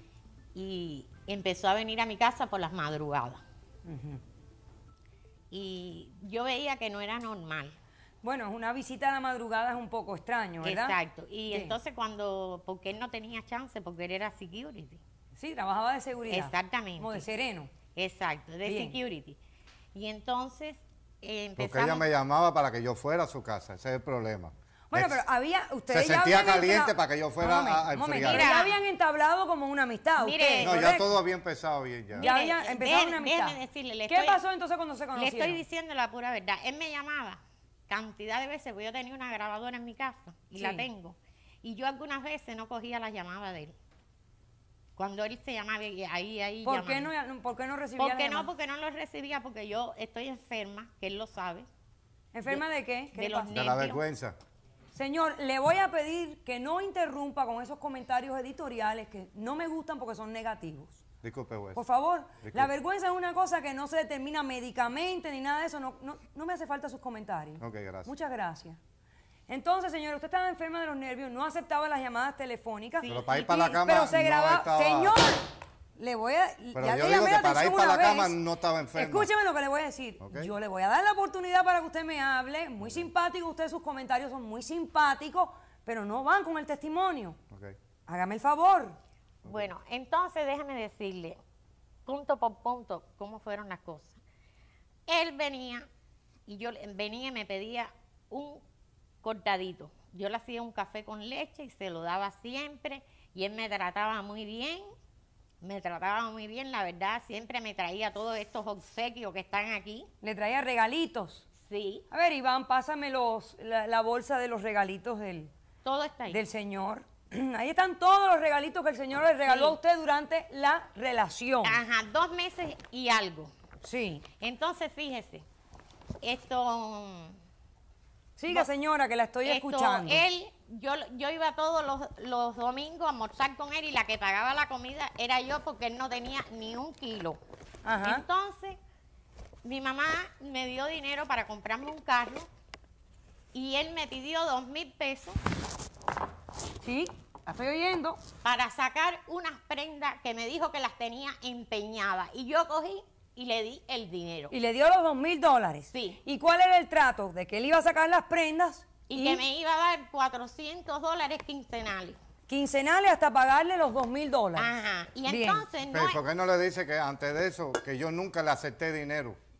y empezó a venir a mi casa por las madrugadas. Y yo veía que no era normal. Bueno, es una visita a la madrugada es un poco extraño, ¿verdad? Exacto. Y Sí. entonces cuando, porque él no tenía chance, porque él era security. Sí, trabajaba de seguridad. Exactamente. Como de sereno. Exacto, de Bien. security. Y entonces eh, Porque ella me llamaba para que yo fuera a su casa, ese es el problema. Bueno, pero había, ustedes ya sentía habían caliente para que yo fuera Un momento, a- a enfriar. ya habían entablado como una amistad. Mire, ustedes, no, ya ¿correcto? todo había empezado bien ya. Ya Mire, habían empezado déjeme- una amistad. decirle, le ¿Qué estoy- pasó entonces cuando se Le conocieron? estoy diciendo la pura verdad. Él me llamaba cantidad de veces, porque yo tenía una grabadora en mi casa y la tengo. Y yo algunas veces no cogía la llamada de él. Cuando él se llamaba, y ahí, ahí. ¿Por qué, no. ¿Por qué no recibía ¿Por qué la no? Porque no lo recibía, porque yo estoy enferma, que él lo sabe. ¿Enferma de qué? ¿Qué de le los pasa? De la vergüenza. Señor, le voy a pedir que no interrumpa con esos comentarios editoriales que no me gustan porque son negativos. Disculpe, juez. Por favor, Disculpe. la vergüenza es una cosa que no se determina médicamente ni nada de eso. No, no, no me hace falta sus comentarios. Ok, gracias. Muchas gracias. Entonces, señor, usted estaba enferma de los nervios, no aceptaba las llamadas telefónicas. Pero para ir y- para la cama Pero se no grababa. estaba- Señor, le voy a. Pero ya yo te digo llamé que la para ir atención para la cama no estaba enferma. Escúcheme lo que le voy a decir. Ok. Yo le voy a dar la oportunidad para que usted me hable. Muy simpático, usted sus comentarios son muy simpáticos, pero no van con el testimonio. Hágame el favor. Bueno, entonces déjame decirle, punto por punto, cómo fueron las cosas. Él venía y yo le- venía y me pedía un cortadito. Yo le hacía un café con leche y se lo daba siempre y él me trataba muy bien. Me trataba muy bien, la verdad, siempre me traía todos estos obsequios que están aquí. Le traía regalitos. Sí, A ver, Iván, pásame los, la, la bolsa de los regalitos del, todo está ahí. del señor. Ahí están todos los regalitos que el señor le regaló Sí. a usted durante la relación. Ajá, dos meses y algo. Sí. Entonces, fíjese, esto... Siga, señora, que la estoy Esto, escuchando. Él, yo, yo iba todos los, los domingos a almorzar con él y la que pagaba la comida era yo porque él no tenía ni un kilo. Ajá. Entonces, mi mamá me dio dinero para comprarme un carro y él me pidió dos mil pesos Sí, la estoy oyendo. para sacar unas prendas que me dijo que las tenía empeñadas. Y yo cogí y le di el dinero. Y le dio los dos mil dólares. Sí. ¿Y cuál era el trato? De que él iba a sacar las prendas Y que me iba a dar 400 dólares quincenales. quincenales hasta pagarle los dos mil dólares. Ajá. Y Bien. entonces no Pero, ¿Por qué no le dice que antes de eso, que yo nunca le acepté dinero?